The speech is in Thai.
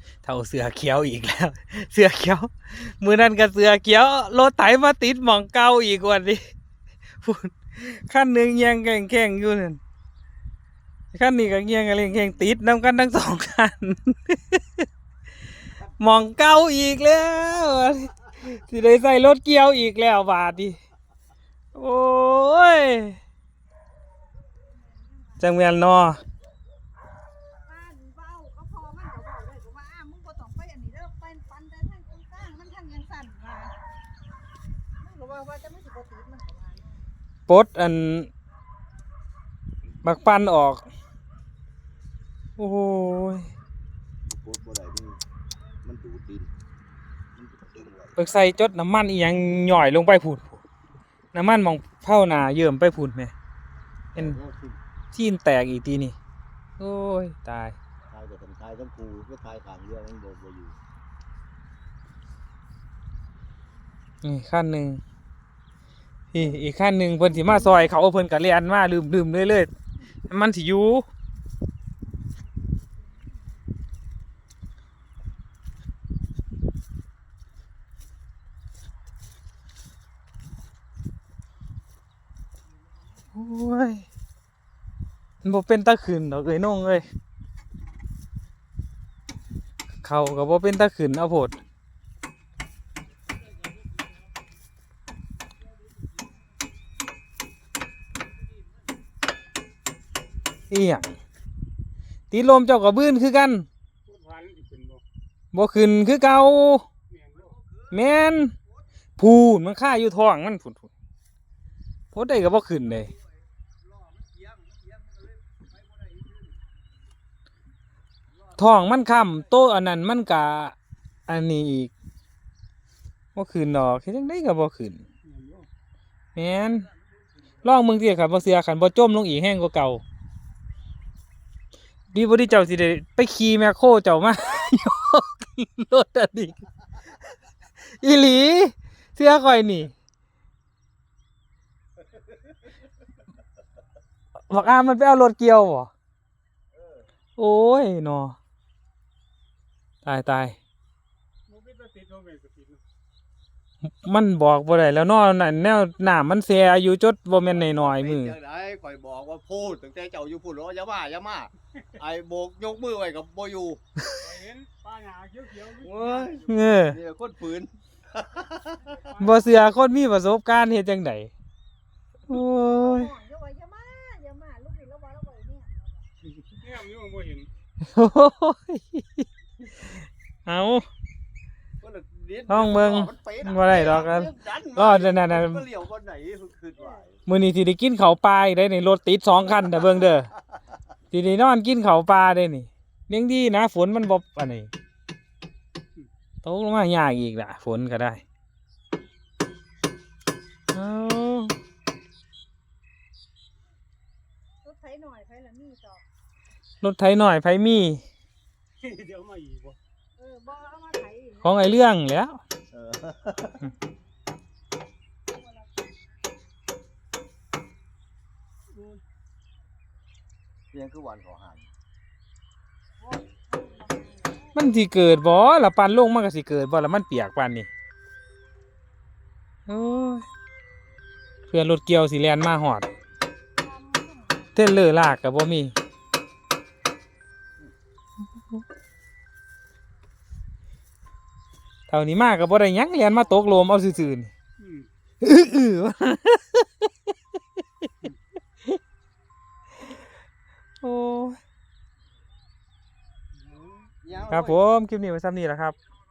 เท่าเสือเขียวอีกแล้ว เสือเขียว มือนั้นกับเสือเขียวรถไถมาติดหมองเก่าอีกวันนี้พูดขั้นหนึ่งเงียงแข่งแข่งอยู่นั่นขั้นนี้ก็เงียงกันเล่งแข่งติดน้ำกันทั้งสองคันหมองเก่าอีกแล้วที่ได้ใส่รถเกี่ยวอีกแล้วบาทดิโอ้ยจังเวียนนอ บ้านเว้าก็พอมันก็เว้าได้ก็ว่าอ้ามึงบ่ต้องไปอันนี้เด้อไปปันแต่ทางตรงกลางมันทางยังสั่นว่ามันก็ ว่าว่าจะไม่สิบ่ติดมันก็ว่าปลดอันบักปันออก โอ้ยโคตรบ่ได้มันมันดูดดิน มันดึงไว้เบิกใส่จดน้ำมันอีหยังหย่อยลงไปผุดน้ำมันมองเผาหนาเยิ่มไปผุดไหมเป็นเอาขึ้นที่นแตกอีกทีนี่ โอ้ย ตาย ทายกับกันทายทั้งคูก็ทายขางเดียวมันบ่บ่อยู่นี่ขั้นหนึ่ง นี่อีกขั้นหนึ่งเพิ่นสิมาซอยเขาเพิ่นกะเลียนมาลืมลืมเรื่อยๆมันสิอยู่โอ้ยมันบ่เป็นตะขืนดอกเอ้ยน้องเอ้ยเขาก็บ่เป็นตะขืนเอาโพด อีหยังตีลมเจ้ากับบื้นคือกันบ่ขึ้นคือเก่าแม่นพูนมันค่าอยู่ท้องมันพูนพูนโพดได้ก็บ่ขึ้นเลยท้องมันค่ำโตอันนั้นมันกะอันนี้อีกบ่ขึ้นดอกเฮ็ดจังไดก็บ่ขึ้นแม่นลองมึงสิครับบ่เสือคันบ่จมลงอีกแห้งกว่าเก่า ดีบ่ดีเจ้าสิได้ไปขี่แมคโครเจ้ามายกรถอันนี้อีหลีเสื้อข่อยนี่บักอามันไปเอารถเกี่ยวบ่โอ้ยนาะตายตาย มัน บอกบ่ได้แล้วเนาะนั่นแนวหน้ามันเสียอายุจดบ่แม่นน้อยๆมือ เป็นจังไดข่อยบอกว่าพูดตั้งแต่เจ้าอยู่พูดว่าอย่ามาอย่ามาไอ้โบกยกมือไว้กับบ่อยู่เห็นป้าหนาเขียวเขียวเว้ยเออนี่คนปืนบ่เสือคนมีประสบการณ์เฮ็ดจังไดโอ้ยห่วงอยู่ว่าอย่ามาอย่ามาลูกนี่แล้วว่าแล้วว่าเนี่ยเนี่ยมันยังบ่เห็นโอ้ยเอาคนละนิด ห้องเบิ่งมันเป๊ะบ่ได้ดอกครับดันก็นั่นน่ะมันก็เลี้ยวคนไหนขึ้นไหวมื้อนี้สิได้กินข้าวปลาอีกได้นี่รถติดสองคันแต่เบิ่งเด้อสิได้นอนกินข้าวปลาได้นี่เลี้ยงดีนะฝนมันบ่อันนี้ตกลงมายากอีกล่ะ ฝนก็ได้เอารถไถหน่อยไถละมีจอกรถไถหน่อยไผมีเดี๋ยวมาอีกบ่เออ บ่เอามาไถอีกของไอ้เรื่องแหล้วเออเพียงคือวันเขาหันมันสิเกิดบ่ล่ะปันลงมันก็สิเกิดบ่ล่ะมันเปียกปานนี้โอ้ยเพื่อนรถเกี่ยวสิแล่นมาฮอดเทรลเลอร์ลากกับบ่มี ท่านี้มากกับบ่ได้หยังเรียนมาตกโลมเอาซื่อๆนี่อืมอื้อๆโอ้ยครับผมคลิปนี้ไว้ซ้ำนี้แหละครับ